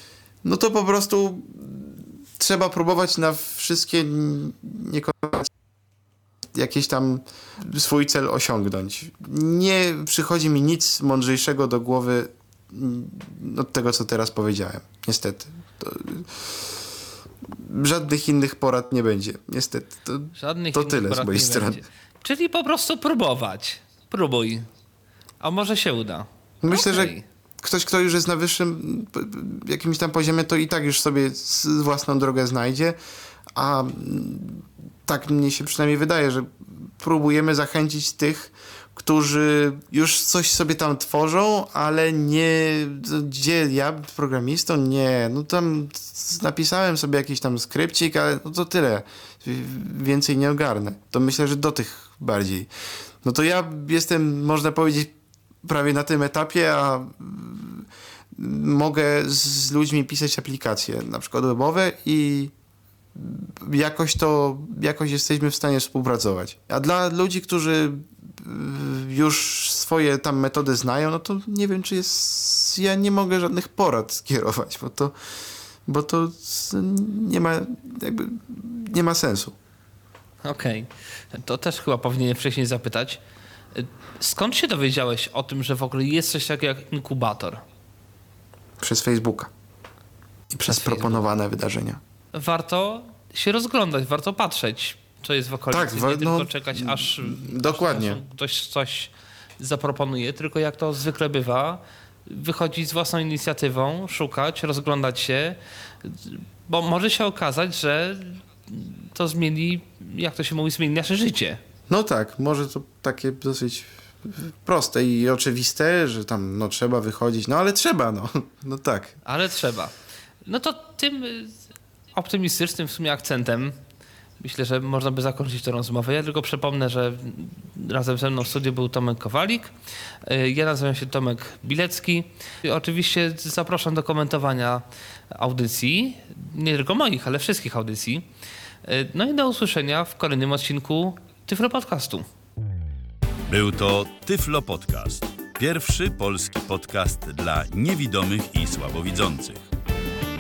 no to po prostu trzeba próbować na wszystkie niekoniecznie jakiś tam swój cel osiągnąć. Nie przychodzi mi nic mądrzejszego do głowy od tego, co teraz powiedziałem. Niestety. To, żadnych innych porad nie będzie. Niestety. To, żadnych to tyle z mojej strony. Będzie. Czyli po prostu próbować. Próbuj. A może się uda. Myślę, okay. że ktoś, kto już jest na wyższym jakimś tam poziomie, to i tak już sobie własną drogę znajdzie. A tak mnie się przynajmniej wydaje, że próbujemy zachęcić tych, którzy już coś sobie tam tworzą, ale nie, gdzie ja programistą? Nie, no tam napisałem sobie jakiś tam skrypcik, ale no to tyle. Więcej nie ogarnę. To myślę, że do tych bardziej. No to ja jestem, można powiedzieć, prawie na tym etapie, a mogę z ludźmi pisać aplikacje, na przykład webowe i jakoś to, jakoś jesteśmy w stanie współpracować. A dla ludzi, którzy już swoje tam metody znają, no to nie wiem, czy jest. Ja nie mogę żadnych porad skierować, bo to, bo to nie ma jakby nie ma sensu. Okej. Okay. To też chyba powinienem wcześniej zapytać. Skąd się dowiedziałeś o tym, że w ogóle jest coś takiego jak inkubator? Przez Facebooka. I przez, przez proponowane Facebook. wydarzenia. Warto się rozglądać, warto patrzeć co jest w okolicy. Tak, nie no, tylko czekać, aż dokładnie. ktoś coś zaproponuje, tylko jak to zwykle bywa, wychodzić z własną inicjatywą, szukać, rozglądać się, bo może się okazać, że to zmieni, jak to się mówi, zmieni nasze życie. No tak, może to takie dosyć proste i oczywiste, że tam no trzeba wychodzić, no ale trzeba, no, no tak. Ale trzeba. No to tym optymistycznym w sumie akcentem myślę, że można by zakończyć tę rozmowę. Ja tylko przypomnę, że razem ze mną w studiu był Tomek Kowalik. Ja nazywam się Tomek Bilecki. I oczywiście zapraszam do komentowania audycji, nie tylko moich, ale wszystkich audycji. No i do usłyszenia w kolejnym odcinku Tyflo Podcastu. Był to Tyflo Podcast. Pierwszy polski podcast dla niewidomych i słabowidzących.